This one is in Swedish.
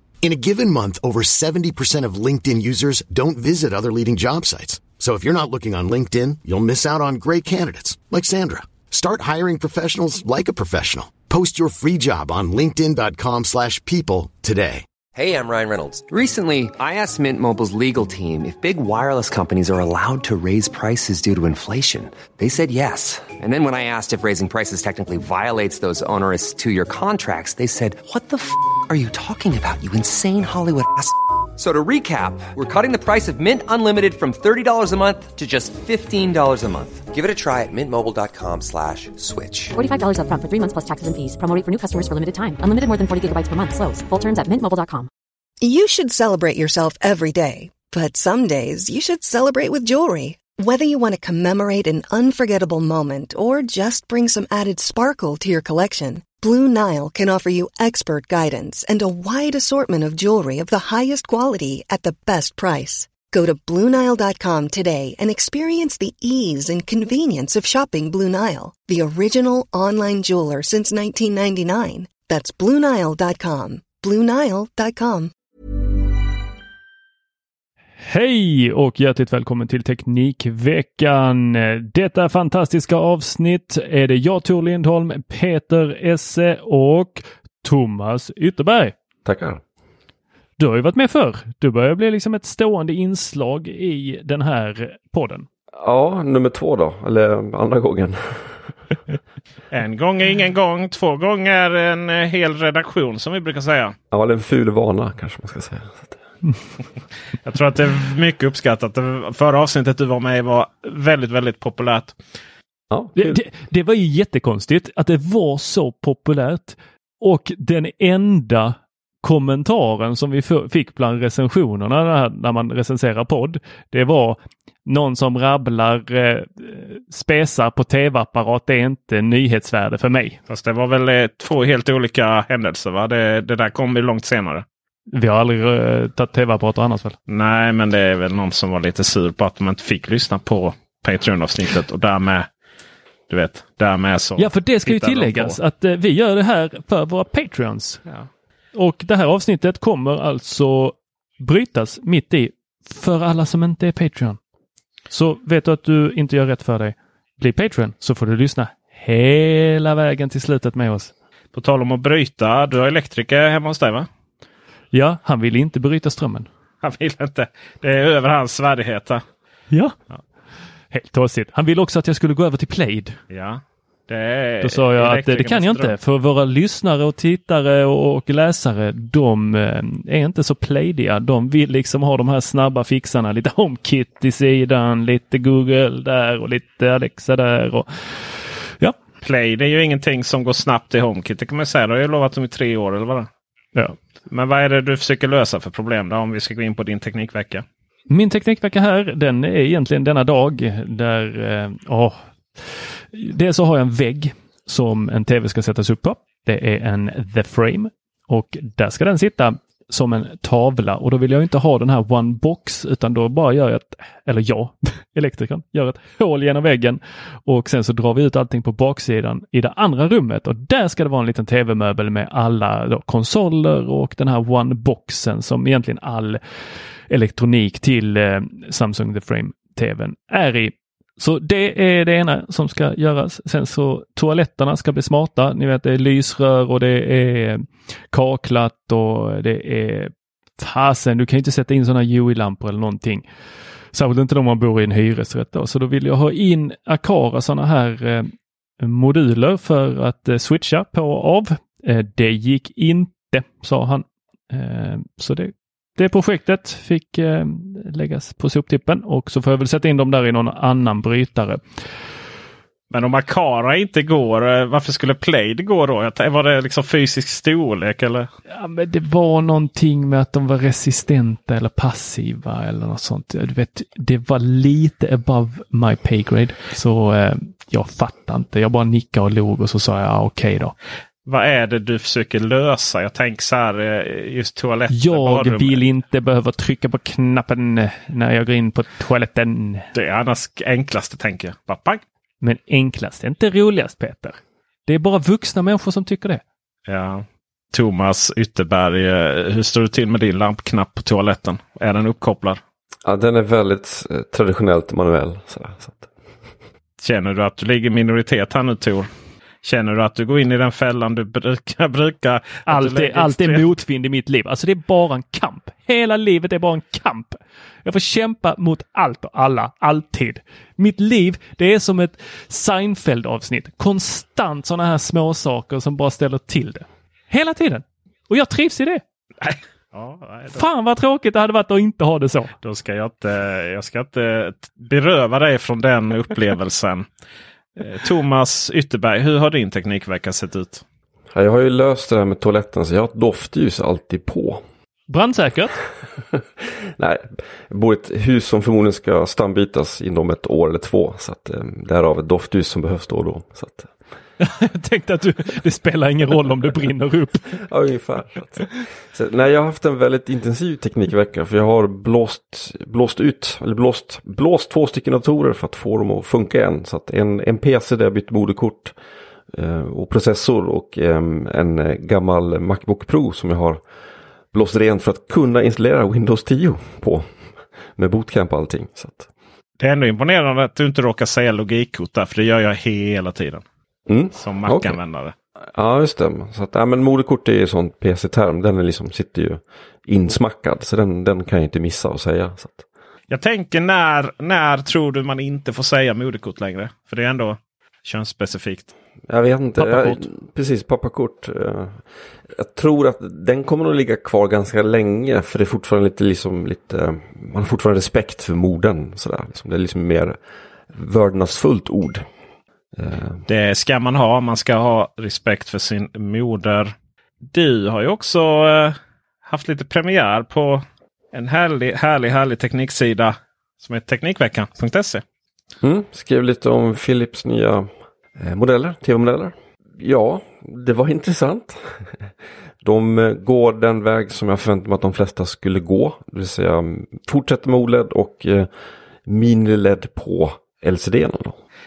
In a given month, over 70% of LinkedIn users don't visit other leading job sites. So if you're not looking on LinkedIn, you'll miss out on great candidates like Sandra. Start hiring professionals like a professional. Post your free job on linkedin.com/people today. Hey, I'm Ryan Reynolds. Recently, I asked Mint Mobile's legal team if big wireless companies are allowed to raise prices due to inflation. They said yes. And then when I asked if raising prices technically violates those onerous two-year contracts, they said, "What the f*** are you talking about? You insane Hollywood ass." So to recap, we're cutting the price of Mint Unlimited from $30 a month to just $15 a month. Give it a try at mintmobile.com slash switch. $45 upfront for three months plus taxes and fees. Promoting for new customers for limited time. Unlimited more than 40 gigabytes per month. Slows. Full terms at mintmobile.com. You should celebrate yourself every day, but some days you should celebrate with jewelry. Whether you want to commemorate an unforgettable moment or just bring some added sparkle to your collection, Blue Nile can offer you expert guidance and a wide assortment of jewelry of the highest quality at the best price. Go to BlueNile.com today and experience the ease and convenience of shopping Blue Nile, the original online jeweler since 1999. That's BlueNile.com. BlueNile.com. Hej och hjärtligt välkommen till Teknikveckan. Detta fantastiska avsnitt är det jag Tor Lindholm, Peter Esse och Thomas Ytterberg. Tackar. Du har ju varit med förr. Du börjar bli liksom ett stående inslag i den här podden. Ja, nummer två då, eller andra gången. En gång är ingen gång, två gånger en hel redaktion som vi brukar säga. Ja, eller en ful vana kanske man ska säga. Jag tror att det är mycket uppskattat. Förra avsnittet du var med i var väldigt, väldigt populärt. Ja, Det, det, det var ju jättekonstigt att det var så populärt och den enda kommentaren som vi fick bland recensionerna när, när man recenserar podd, det var någon som rabblar eh, spesar på tv-apparat, det är inte nyhetsvärde för mig. Fast det var väl eh, två helt olika händelser. Va? Det, det där kom ju långt senare. Vi har aldrig eh, tagit tv-apparater annars väl? Nej, men det är väl någon som var lite sur på att de inte fick lyssna på Patreon-avsnittet. Och därmed, du vet, därmed så... Ja, för det ska ju tilläggas att eh, vi gör det här för våra Patreons. Ja. Och det här avsnittet kommer alltså brytas mitt i för alla som inte är Patreon. Så vet du att du inte gör rätt för dig, bli Patreon så får du lyssna hela vägen till slutet med oss. På tal om att bryta. Du har elektriker hemma hos dig va? Ja, han vill inte bryta strömmen. Han vill inte. Det är över hans värdighet. här. Ja. Helt tossigt. Han ville också att jag skulle gå över till Plaid. Ja. Det Då sa jag att det kan jag inte för våra lyssnare och tittare och, läsare de eh, är inte så playdiga. De vill liksom ha de här snabba fixarna. Lite HomeKit i sidan, lite Google där och lite Alexa där. Och, ja, Play det är ju ingenting som går snabbt i HomeKit. Det kan man säga. Det har jag lovat dem i tre år eller vad det ja. Men vad är det du försöker lösa för problem då? Om vi ska gå in på din teknikvecka. Min teknikvecka här, den är egentligen denna dag där, eh, dels så har jag en vägg som en tv ska sättas upp på. Det är en The Frame och där ska den sitta som en tavla. Och då vill jag inte ha den här one box utan då bara gör jag ett, eller jag, elektrikern, gör ett hål genom väggen. Och sen så drar vi ut allting på baksidan i det andra rummet. Och där ska det vara en liten tv-möbel med alla då, konsoler och den här one boxen som egentligen all elektronik till eh, Samsung The Frame TVn är i. Så det är det ena som ska göras. Sen så toaletterna ska bli smarta. Ni vet det är lysrör och det är kaklat och det är fasen, du kan inte sätta in sådana UI-lampor eller någonting. Särskilt inte om man bor i en hyresrätt då. Så då vill jag ha in Akara sådana här eh, moduler för att eh, switcha på och av. Eh, det gick inte, sa han. Eh, så det det projektet fick eh, läggas på soptippen och så får jag väl sätta in dem där i någon annan brytare. Men om Akara inte går, eh, varför skulle Plaid gå då? Var det liksom fysisk storlek eller? Ja, men det var någonting med att de var resistenta eller passiva eller något sånt. Du vet, det var lite above my pay grade. Så eh, jag fattar inte. Jag bara nickade och log och så sa jag ah, okej då. Vad är det du försöker lösa? Jag tänker så här, eh, just toaletten. Jag badrum. vill inte behöva trycka på knappen när jag går in på toaletten. Det är annars enklaste tänker jag. Bara pang. Men enklast är inte roligast Peter. Det är bara vuxna människor som tycker det. Ja. Thomas Ytterberg, eh, hur står det till med din lampknapp på toaletten? Är den uppkopplad? Ja, den är väldigt eh, traditionellt manuell. Sådär, så att. Känner du att du ligger i minoritet här nu Tor? Känner du att du går in i den fällan du brukar... brukar att du Allt är, lägger allt är extremt- motvind i mitt liv. Alltså det är bara en kamp. Hela livet är bara en kamp. Jag får kämpa mot allt och alla, alltid. Mitt liv, det är som ett Seinfeld-avsnitt. Konstant sådana här små saker som bara ställer till det. Hela tiden. Och jag trivs i det. Ja, nej, då, Fan vad tråkigt det hade varit att inte ha det så. då ska jag inte, jag ska inte beröva dig från den upplevelsen. Eh, Thomas Ytterberg, hur har din teknikvecka sett ut? Ja, jag har ju löst det här med toaletten så jag har ett doftljus alltid på. Brandsäkert. Nej, jag bor i ett hus som förmodligen ska stambytas inom ett år eller två. Så att, eh, därav ett doftljus som behövs då och då. Så att, Jag tänkte att du, det spelar ingen roll om det brinner upp. ja, ungefär. Så nej, jag har haft en väldigt intensiv teknikvecka. För jag har blåst, blåst ut, eller blåst, blåst två stycken datorer för att få dem att funka igen. Så att en, en PC där jag bytt moderkort eh, och processor och eh, en gammal Macbook Pro som jag har blåst rent för att kunna installera Windows 10 på. Med bootcamp och allting. Så att, Det är ändå imponerande att du inte råkar säga logikkort där, för det gör jag hela tiden. Mm. Som. Mac-användare. Ja, just det. Så att, ja, men moderkort är ju sån PC-term. Den är liksom, sitter ju insmackad. Så den, den kan jag inte missa att säga. Så att, Jag tänker när, när tror du man inte får säga moderkort längre? För det är ändå könsspecifikt. jag vet inte. Pappakort. Jag, precis, pappakort. eh, Jag tror att den kommer nog ligga kvar ganska länge. För det är fortfarande lite, liksom, lite man har fortfarande respekt för morden. Sådär. Liksom, det är liksom mer vördnadsfullt ord. Det ska man ha. Man ska ha respekt för sin moder. Du har ju också eh, haft lite premiär på en härlig, härlig, härlig tekniksida som heter Teknikveckan.se. Mm, skrev lite om Philips nya eh, modeller, tv-modeller. Ja, det var intressant. De eh, går den väg som jag förväntade mig att de flesta skulle gå. Det vill säga fortsätter med OLED och eh, mini-LED på LCD. Då.